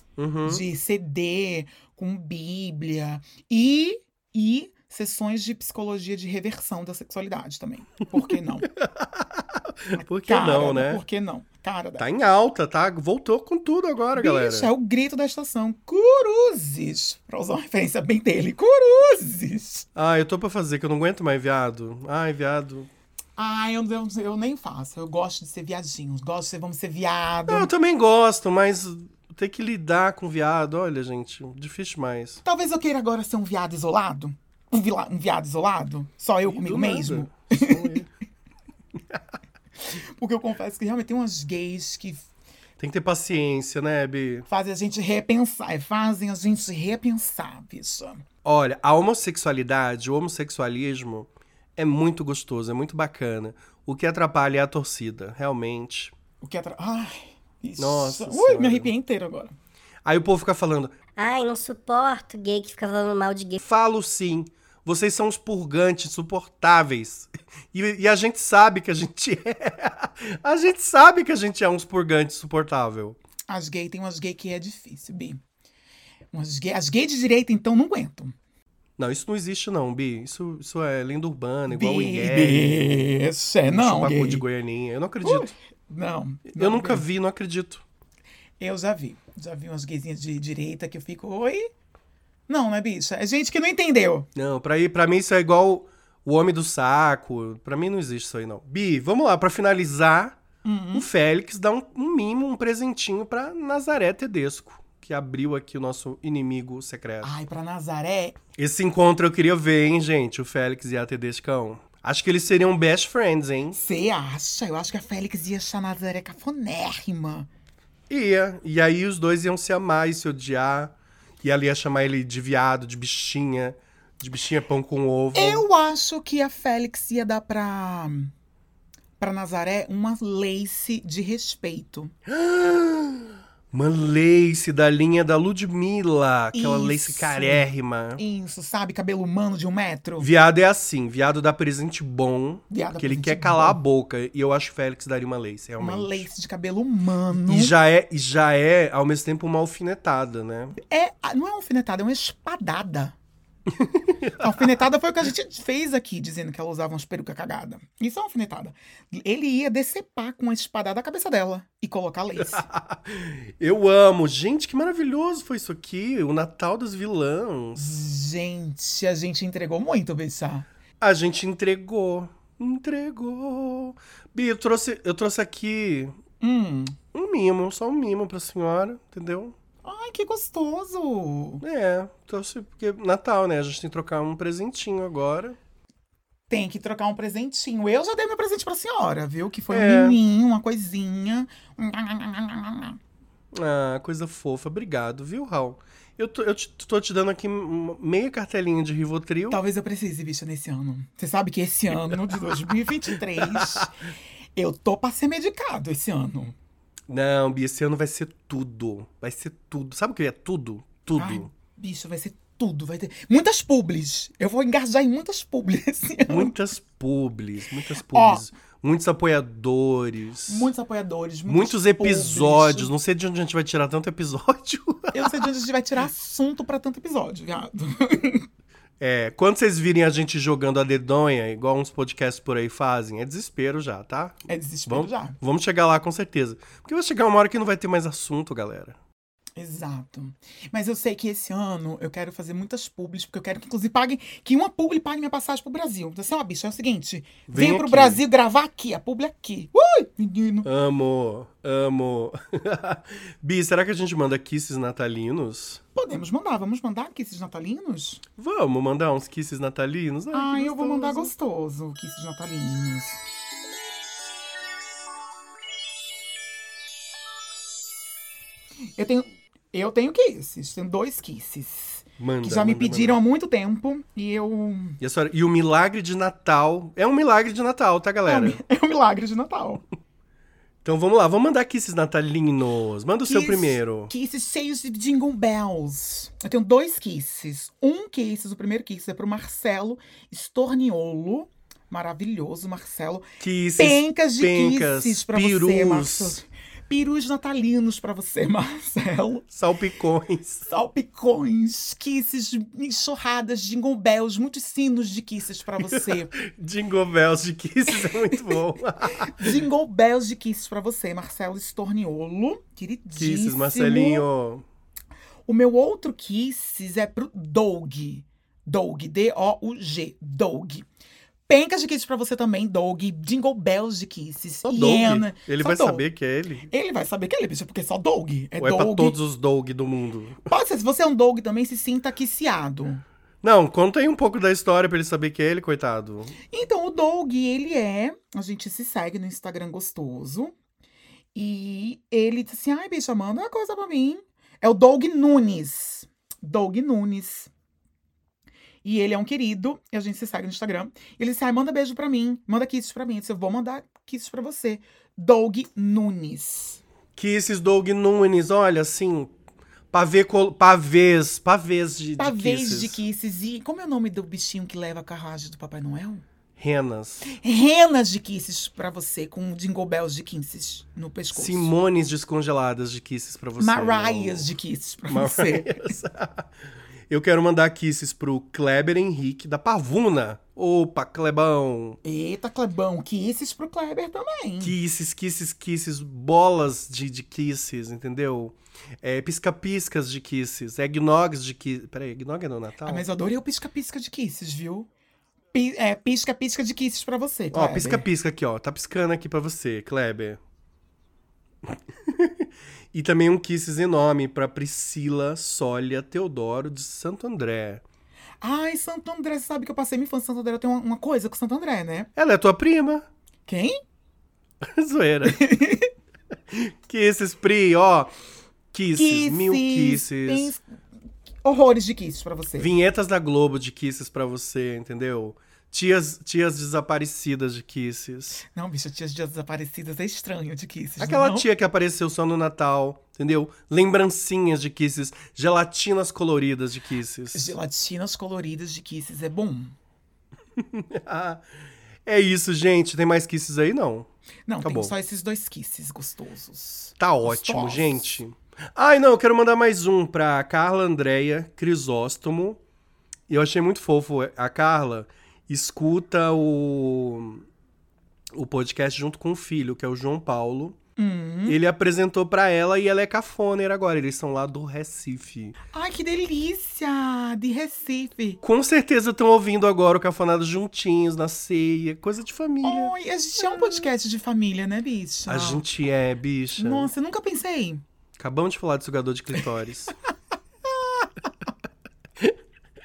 Uhum. de CD com Bíblia e, e sessões de psicologia de reversão da sexualidade também. Por que não? Por que Cara, não, né? Por que não? Cara, da- Tá em alta, tá? Voltou com tudo agora, galera. Bicho, é o grito da estação. Curuzes! Pra usar uma referência bem dele. Curuzes! Ah, eu tô pra fazer, que eu não aguento mais, viado. Ai, viado. Ai, eu, eu, eu nem faço. Eu gosto de ser viadinho. Gosto de ser, vamos ser viado. Não, eu também gosto, mas ter que lidar com viado, olha, gente, difícil mais. Talvez eu queira agora ser um viado isolado. Um, vila- um viado isolado? Só eu comigo mesmo? Porque eu confesso que realmente tem umas gays que Tem que ter paciência, né, Bi? fazem a gente repensar. é, Fazem a gente repensar, bicha. Olha, a homossexualidade, o homossexualismo é muito gostoso, é muito bacana. O que atrapalha é a torcida, realmente. O que atra... Ai, bicha. Nossa Ui, Senhora. me arrepiei inteiro agora. Aí o povo fica falando, Ai, não suporto gay que fica falando mal de gay. falo sim, vocês são os purgantes insuportáveis. E, e a gente sabe que a gente é. A gente sabe que a gente é uns purgantes insuportável. As gays, tem umas gays que é difícil, Bi. Umas gay, as gays de direita, então, não aguentam. Não, isso não existe não, Bi. Isso, isso é lenda urbana, igual o Ingué, Bicha, é não, Chupacu gay. de Goianinha. Eu não acredito. Não, eu não, nunca gay. vi, não acredito. Eu já vi. Já vi umas gaysinhas de direita que eu fico, oi? Não, né, bicha? É gente que não entendeu. Não, pra, ir, pra mim isso é igual o homem do saco. Pra mim não existe isso aí, não. Bi, vamos lá, pra finalizar, Uhum. o Félix dá um, um mimo, um presentinho pra Nazaré Tedesco, que abriu aqui o nosso inimigo secreto. Ai, pra Nazaré, Esse encontro eu queria ver, hein, gente, o Félix e a Tedescão. Acho que eles seriam best friends, hein? você acha? Eu acho que a Félix ia achar Nazaré cafonérrima. Ia. E aí os dois iam se amar e se odiar. E ela ia chamar ele de viado, de bichinha, de bichinha pão com ovo. Eu acho que a Félix ia dar pra. pra Nazaré uma lace de respeito. Uma lace da linha da Ludmilla, aquela lace Isso. carérrima. Isso, sabe? Cabelo humano de um metro. Viado é assim, viado dá presente bom, Viado que ele presente quer calar a bom. boca. E eu acho que o Félix daria uma lace, realmente. Uma lace de cabelo humano. E já é, e já é ao mesmo tempo uma alfinetada, né? É, ah, não é uma alfinetada, é uma espadada. A alfinetada foi o que a gente fez aqui, dizendo que ela usava umas perucas cagadas. Isso é uma alfinetada. Ele ia decepar com a espadada a cabeça dela e colocar lace. Eu amo. Gente, que maravilhoso foi isso aqui. O Natal dos vilãs. gente, a gente entregou muito, bicha. A gente entregou. Entregou. Bi, eu trouxe, eu trouxe aqui Hum. um mimo, só um mimo pra senhora, entendeu? Ai, que gostoso. É, trouxe porque Natal, né? A gente tem que trocar um presentinho agora. Tem que trocar um presentinho. Eu já dei meu presente pra senhora, viu? Que foi É. um miminho, uma coisinha. Ah, coisa fofa. Obrigado, viu, Raul? Eu tô, eu te- tô te dando aqui uma meia cartelinha de Rivotril. Talvez eu precise, bicha, nesse ano. Você sabe que esse ano de 2023, eu tô pra ser medicado esse ano. Não, Bi, esse ano vai ser tudo. Vai ser tudo. Sabe o que é tudo? Tudo. Ai, bicho, vai ser tudo. Vai ter muitas publis. Eu vou engajar em muitas publis esse ano. Muitas publis, muitas publis, muitos apoiadores, Muitos apoiadores, muitas muitos episódios. Não sei de onde a gente vai tirar tanto episódio. publis. Eu não sei de onde a gente vai tirar assunto pra tanto episódio, viado. É, quando vocês virem a gente jogando a dedonha, igual uns podcasts por aí fazem, é desespero já, tá? É desespero Vamos, já. vamos chegar lá com certeza. Porque vai chegar uma hora que não vai ter mais assunto, galera. Exato. Mas eu sei que esse ano eu quero fazer muitas publis, porque eu quero que, inclusive, paguem, que uma publi pague minha passagem pro Brasil. Você sabe, bicho, é o seguinte: Vem vem, pro aqui. Brasil gravar aqui, a publi é aqui. Ui, menino. Amo, amo. Bi, será que a gente manda kisses natalinos? Podemos mandar, vamos mandar aqui esses natalinos? Vamos mandar uns kisses natalinos? Ai, que Ai, eu vou mandar gostoso. gostoso que esses natalinos. Eu tenho, eu tenho kisses, tenho dois kisses. Manda, Que já me manda, manda. pediram há muito tempo e eu. E, a senhora- e o milagre de Natal. É um milagre de Natal, tá, É um, galera? mi- é um milagre de Natal. Então vamos lá, vamos mandar aqui esses natalinos. Manda o seu Kiss- primeiro. Kisses cheios de jingle bells. Eu tenho dois kisses. Um kisses, o primeiro kiss é pro Marcelo Storniolo. Maravilhoso, Marcelo. Kisses. Pencas de pencas, kisses pra perus. você, Marcos. pirus natalinos pra você, Marcelo. Salpicões. Salpicões, kisses, enxurradas, jingle bells, muitos sinos de kisses pra você. Jingle Bells de Kisses é muito bom. jingle bells de kisses pra você, Marcelo Storniolo, queridíssimo. Kisses, Marcelinho. O meu outro kisses é pro Doug. Doug, D-O-U-G. Doug. Pencas de kisses pra você também, Doug. Jingle bells de kisses. Só Iena. Doug. Ele Só vai Doug. saber que é ele. Ele vai saber que é ele, bicho, porque só Doug. É Ou é pra Doug. todos os Doug do mundo? Pode ser, se você é um Doug também, se sinta aquiciado. Não, conta aí um pouco da história pra ele saber que é ele, coitado. Então, o Doug, ele é. A gente se segue no Instagram gostoso. E ele disse assim: ai, bicha, manda uma coisa pra mim. É o Doug Nunes. Doug Nunes. E ele é um querido, e a gente se segue no Instagram. Ele disse: ai, manda beijo pra mim, manda kisses pra mim. Eu disse: eu vou mandar kisses pra você. Doug Nunes. Kisses Doug Nunes, olha, assim, pavê, col... pavês, pavês de, de Pavês Kisses. Tá, de kisses. E como é o nome do bichinho que leva a carruagem do Papai Noel? Renas. Renas de kisses pra você, com jingle bells de kisses no pescoço. Simones descongeladas de Kisses pra você. Marias de kisses pra você. Marias. Eu quero mandar Kisses pro Kleber Henrique da Pavuna. Opa, Clebão. Eita, Clebão, kisses pro Kleber também. Kisses, kisses, kisses, bolas de, de kisses, entendeu? É, pisca-piscas de kisses, eggnogs de kisses. Peraí, eggnog é no Natal? Ah, mas eu adorei o pisca-pisca de kisses, viu? Pi- é, pisca-pisca de kisses pra você, Ó, Kleber. pisca-pisca aqui, ó. Tá piscando aqui pra você, Kleber. e também um kisses enorme pra Priscila Sólia Teodoro de Santo André. Ai, Santo André, você sabe que eu passei minha infância em Santo André. Eu tenho uma, uma coisa com Santo André, né? Ela é tua prima? Quem? Zoeira. kisses, Pri, ó. Kisses, mil kisses. Tem horrores de kisses pra você. Vinhetas da Globo de kisses pra você, entendeu? Tias, tias desaparecidas de kisses. Não, bicho, tias dias desaparecidas é estranho de kisses, Aquela não? tia que apareceu só no Natal, entendeu? Lembrancinhas de kisses, gelatinas coloridas de kisses. Gelatinas coloridas de kisses é bom. Ah, é isso, gente. Tem mais kisses aí? Não. Não, Acabou. tem só esses dois kisses gostosos. Tá ótimo, Gostosos. gente. Ai, não, eu quero mandar mais um pra Carla Andréia Crisóstomo. E eu achei muito fofo. é, A Carla escuta o, o podcast junto com o filho, que é o João Paulo. Hum. Ele apresentou pra ela e ela é cafoneira agora. Eles são lá do Recife. Ai, que delícia! De Recife. Com certeza estão ouvindo agora o Cafonado juntinhos, na ceia, coisa de família. Oi, a gente é um podcast de família, né, bicha? A gente é, bicha. Nossa, eu nunca pensei. Acabamos de falar de sugador de clitóris.